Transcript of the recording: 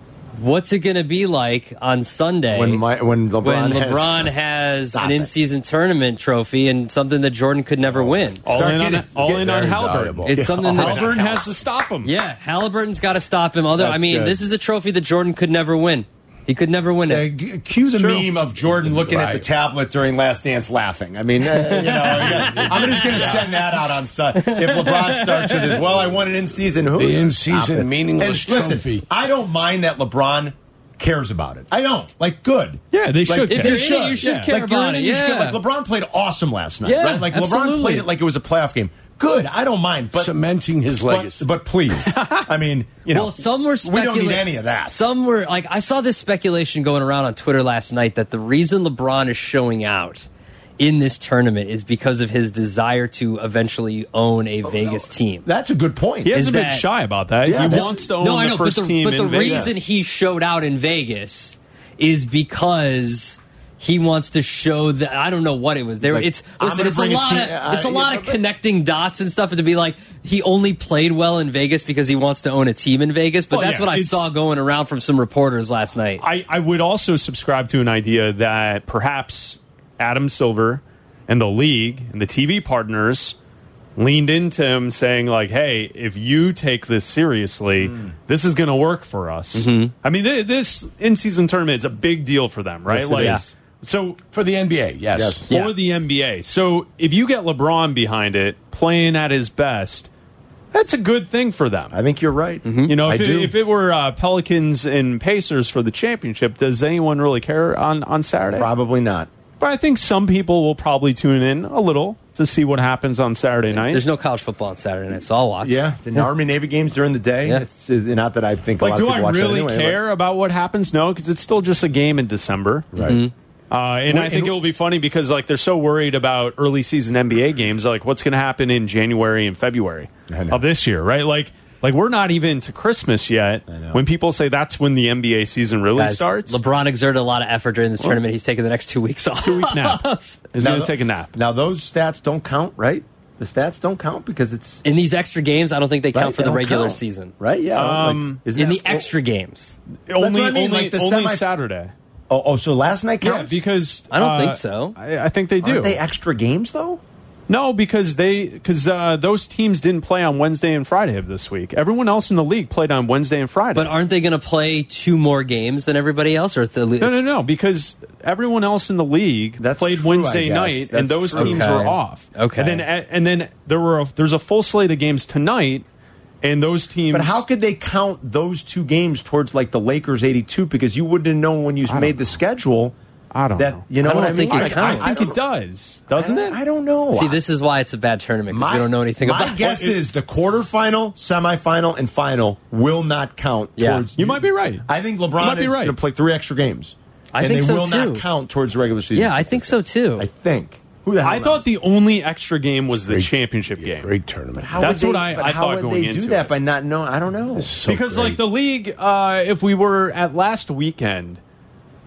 What's it going to be like on Sunday When my, when LeBron, when has- LeBron has, Stop an it. Oh. in-season tournament trophy and something that Jordan could never win? All Start in on, getting- all getting in on very Halliburton. valuable. It's something that Halliburton has to stop him. Yeah, Halliburton's got to stop him. Although, That's I mean, good. this is a trophy that Jordan could never win. He could never win Uh, it. g- cue the True. meme of Jordan looking at the Right. tablet during Last Dance laughing. I mean, uh, you know, yeah, I'm just going to send that out on Sunday. If LeBron starts with his, well, I won an in season. Who? The Stop in-season it. meaningless And listen, trophy. I don't mind that LeBron cares about it. I don't. Like, good. Yeah, they Like, should. if care. you you're in it, you should Yeah. care like, about you're in it. you should yeah. care. Like, LeBron played awesome last night. Yeah, right? Like, LeBron absolutely. played it like it was a playoff game. Good. I don't mind. But cementing his but, legacy. but please, I mean, you know, well, some were we don't need specula- any of that. Some were like I saw this speculation going around on Twitter last night that the reason LeBron is showing out in this tournament is because of his desire to eventually own a Vegas team. That's a good point. He hasn't been that- shy about that. Yeah, he that's- wants to own the first but the, team but the in Vegas. reason he showed out in Vegas is because he wants to show that I don't know what it was. There, Like, it's I'm listen, gonna it's a bring a lot team- of uh, I- it's a you lot know, of but- connecting dots and stuff, and to be like he only played well in Vegas because he wants to own a team in Vegas. But Well, that's Oh, yeah, what I it's- saw going around from some reporters last night. I, I would also subscribe to an idea that perhaps Adam Silver and the league and the TV partners leaned into him saying like hey if you take this seriously Hmm. this is going to work for us Mm-hmm. i mean th- this in-season tournament is a big deal for them right Yes, it like is. so for the NBA, yes. Yes. for Yeah. the NBA. So if you get LeBron behind it, playing at his best, that's a good thing for them. Mm-hmm. I think you're right. you know, I Oh, if it, do. if it were uh, Pelicans and Pacers for the championship, does anyone really care on, on Saturday? Probably not. But I think some people will probably tune in a little to see what happens on Saturday night. There's no college football on Saturday night, so I'll watch. Yeah, the Army Navy games during the day. Yeah. It's, it's not that I think. a like, lot do of people I watch that really anyway, but- care about what happens? No, because it's still just a game in December. Right. Mm-hmm. Uh, and Well, I think and- it will be funny because like they're so worried about early season NBA games, like what's going to happen in January and February I know. of this year, right? Like, like we're not even to Christmas yet. I know. When people say that's when the NBA season really Guys, starts, LeBron exerted a lot of effort during this tournament. He's taking the next two weeks off. two week nap is Now going th- to take a nap. Now those stats don't count, right? The stats don't count because it's In these extra games, I don't think they count right, for they the don't regular count. season. right? Yeah. like, Um, isn't um, In that- the extra games, Only, what I mean, only, like the only semi- Saturday. Oh, oh, so last night Yeah, counts because I don't uh, think so. I, I think they do. Aren't they extra games though? No, because they because uh, those teams didn't play on Wednesday and Friday of this week. Everyone else in the league played on Wednesday and Friday. but aren't they going to play two more games than everybody else? Or the, no, no, no, because everyone else in the league That's played true, I Wednesday guess. night, That's and those true. teams Okay. were off. Okay. and then and then there were a, there's a full slate of games tonight, and those teams. But how could they count those two games towards like the Lakers '82? Because you wouldn't have known when you made the schedule. I don't that know. you know I what don't I mean. think it Like, counts. I think don't- it does, doesn't I it? don't- I don't know. See, this is why it's a bad tournament because we don't know anything my about. guess it. is the quarterfinal, semifinal, and final will not count Yeah. towards. You might be right. I think You LeBron might be is right. going to play three extra games, I and think they so, will not too. count towards regular season. Yeah, I think so too. I think. Who the hell? I thought the only extra game was the championship game. Great tournament. How that's would they, what I- but I how thought would going they do into that it. by not knowing? I don't know. So because great. like the league uh, if we were at last weekend